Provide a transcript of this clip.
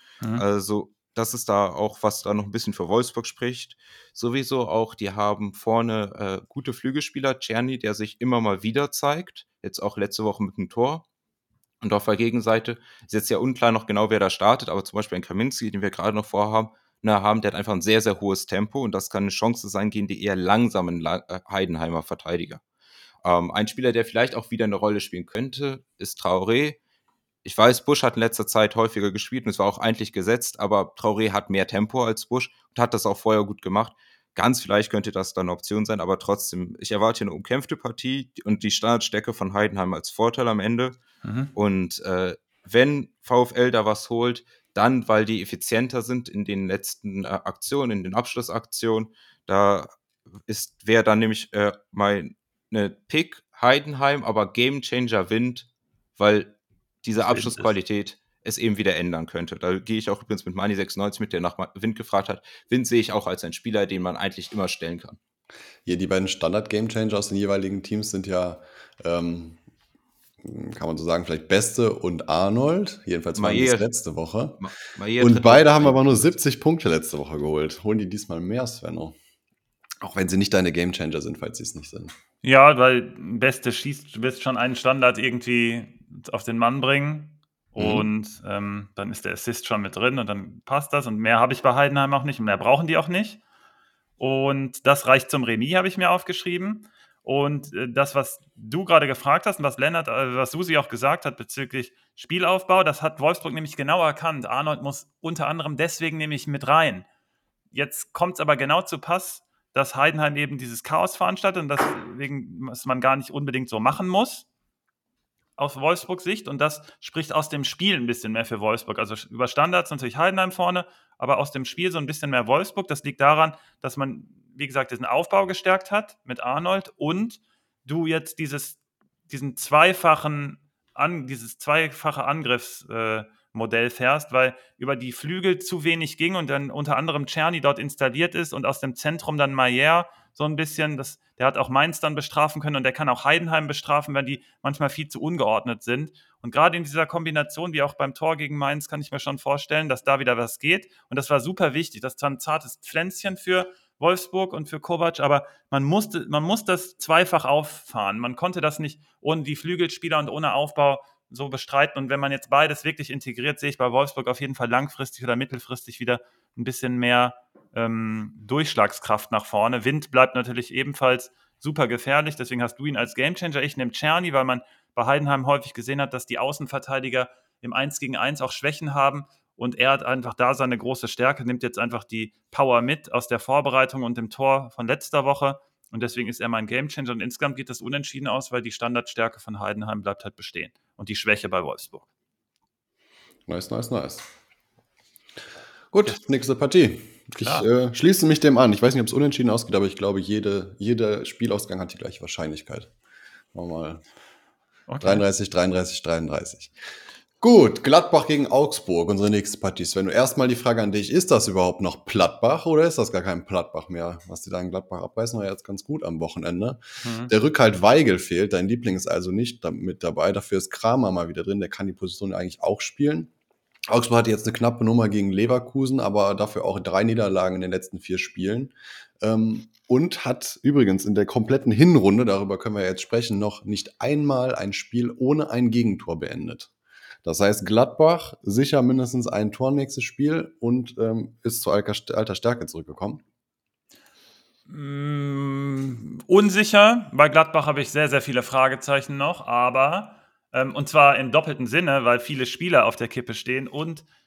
Mhm. Also, das ist da auch, was da noch ein bisschen für Wolfsburg spricht. Sowieso auch, die haben vorne äh, gute Flügelspieler, Czerny, der sich immer mal wieder zeigt. Jetzt auch letzte Woche mit einem Tor. Und auf der Gegenseite ist jetzt ja unklar noch genau, wer da startet, aber zum Beispiel ein Kaminski, den wir gerade noch vorhaben, na, haben, der hat einfach ein sehr, sehr hohes Tempo und das kann eine Chance sein gegen die eher langsamen äh, Heidenheimer Verteidiger. Ähm, ein Spieler, der vielleicht auch wieder eine Rolle spielen könnte, ist Traoré. Ich weiß, Busch hat in letzter Zeit häufiger gespielt und es war auch eigentlich gesetzt, aber Traoré hat mehr Tempo als Busch und hat das auch vorher gut gemacht. Ganz vielleicht könnte das dann eine Option sein, aber trotzdem, ich erwarte hier eine umkämpfte Partie und die Standardstärke von Heidenheim als Vorteil am Ende. Mhm. Und äh, wenn VfL da was holt, dann, weil die effizienter sind in den letzten äh, Aktionen, in den Abschlussaktionen. Da ist, wäre dann nämlich äh, mein eine Pick Heidenheim, aber Gamechanger Wind, weil diese Abschlussqualität es eben wieder ändern könnte. Da gehe ich auch übrigens mit Mani 96 mit, der nach Wind gefragt hat. Wind sehe ich auch als einen Spieler, den man eigentlich immer stellen kann. Hier, die beiden Standard-Gamechanger aus den jeweiligen Teams sind ja, ähm, kann man so sagen, vielleicht Beste und Arnold. Jedenfalls war das letzte Woche. Ma und beide haben aber nur 70 Punkte letzte Woche geholt. Holen die diesmal mehr, Svenno? Auch wenn sie nicht deine Gamechanger sind, falls sie es nicht sind. Ja, weil Beste schießt, du wirst schon einen Standard irgendwie auf den Mann bringen. Mhm. Und ähm, dann ist der Assist schon mit drin und dann passt das. Und mehr habe ich bei Heidenheim auch nicht und mehr brauchen die auch nicht. Und das reicht zum Remis, habe ich mir aufgeschrieben. Und äh, das, was du gerade gefragt hast und was Lennart, äh, was Susi auch gesagt hat bezüglich Spielaufbau, das hat Wolfsburg nämlich genau erkannt. Arnold muss unter anderem deswegen nämlich mit rein. Jetzt kommt es aber genau zu Pass, dass Heidenheim eben dieses Chaos veranstaltet und deswegen was man gar nicht unbedingt so machen muss aus Wolfsburgs Sicht und das spricht aus dem Spiel ein bisschen mehr für Wolfsburg. Also über Standards natürlich Heidenheim vorne, aber aus dem Spiel so ein bisschen mehr Wolfsburg. Das liegt daran, dass man, wie gesagt, diesen Aufbau gestärkt hat mit Arnold und du jetzt dieses, diesen zweifachen, an, dieses zweifache Angriffs, äh, Modell fährst, weil über die Flügel zu wenig ging und dann unter anderem Czerny dort installiert ist und aus dem Zentrum dann Maier so ein bisschen, das, der hat auch Mainz dann bestrafen können und der kann auch Heidenheim bestrafen, wenn die manchmal viel zu ungeordnet sind. Und gerade in dieser Kombination, wie auch beim Tor gegen Mainz, kann ich mir schon vorstellen, dass da wieder was geht. Und das war super wichtig. Das war ein zartes Pflänzchen für Wolfsburg und für Kovac, aber man musste, man muss das zweifach auffahren. Man konnte das nicht ohne die Flügelspieler und ohne Aufbau so bestreiten. Und wenn man jetzt beides wirklich integriert, sehe ich bei Wolfsburg auf jeden Fall langfristig oder mittelfristig wieder ein bisschen mehr ähm, Durchschlagskraft nach vorne. Wind bleibt natürlich ebenfalls super gefährlich, deswegen hast du ihn als Gamechanger. Ich nehme Czerny, weil man bei Heidenheim häufig gesehen hat, dass die Außenverteidiger im 1 gegen 1 auch Schwächen haben. Und er hat einfach da seine große Stärke, nimmt jetzt einfach die Power mit aus der Vorbereitung und dem Tor von letzter Woche. Und deswegen ist er mein Gamechanger. Und insgesamt geht das unentschieden aus, weil die Standardstärke von Heidenheim bleibt halt bestehen. Und die Schwäche bei Wolfsburg. Nice, nice, nice. Gut, ja. nächste Partie. Ich äh, schließe mich dem an. Ich weiß nicht, ob es unentschieden ausgeht, aber ich glaube, jede, jeder Spielausgang hat die gleiche Wahrscheinlichkeit. Machen wir mal okay. 33, 33, 33. Gut, Gladbach gegen Augsburg, unsere nächste Partie. Sven, erstmal die Frage an dich, ist das überhaupt noch Plattbach oder ist das gar kein Plattbach mehr? Was die da in Gladbach abreißen, war jetzt ganz gut am Wochenende. Mhm. Der Rückhalt Weigel fehlt, dein Liebling ist also nicht mit dabei. Dafür ist Kramer mal wieder drin, der kann die Position eigentlich auch spielen. Augsburg hatte jetzt eine knappe Nummer gegen Leverkusen, aber dafür auch drei Niederlagen in den letzten vier Spielen. Ähm, und hat übrigens in der kompletten Hinrunde, darüber können wir jetzt sprechen, noch nicht einmal ein Spiel ohne ein Gegentor beendet. Das heißt, Gladbach sicher mindestens ein Tor nächstes Spiel und ähm, ist zu alter Stärke zurückgekommen. Mm, unsicher. Bei Gladbach habe ich sehr, sehr viele Fragezeichen noch, aber ähm, und zwar im doppelten Sinne, weil viele Spieler auf der Kippe stehen und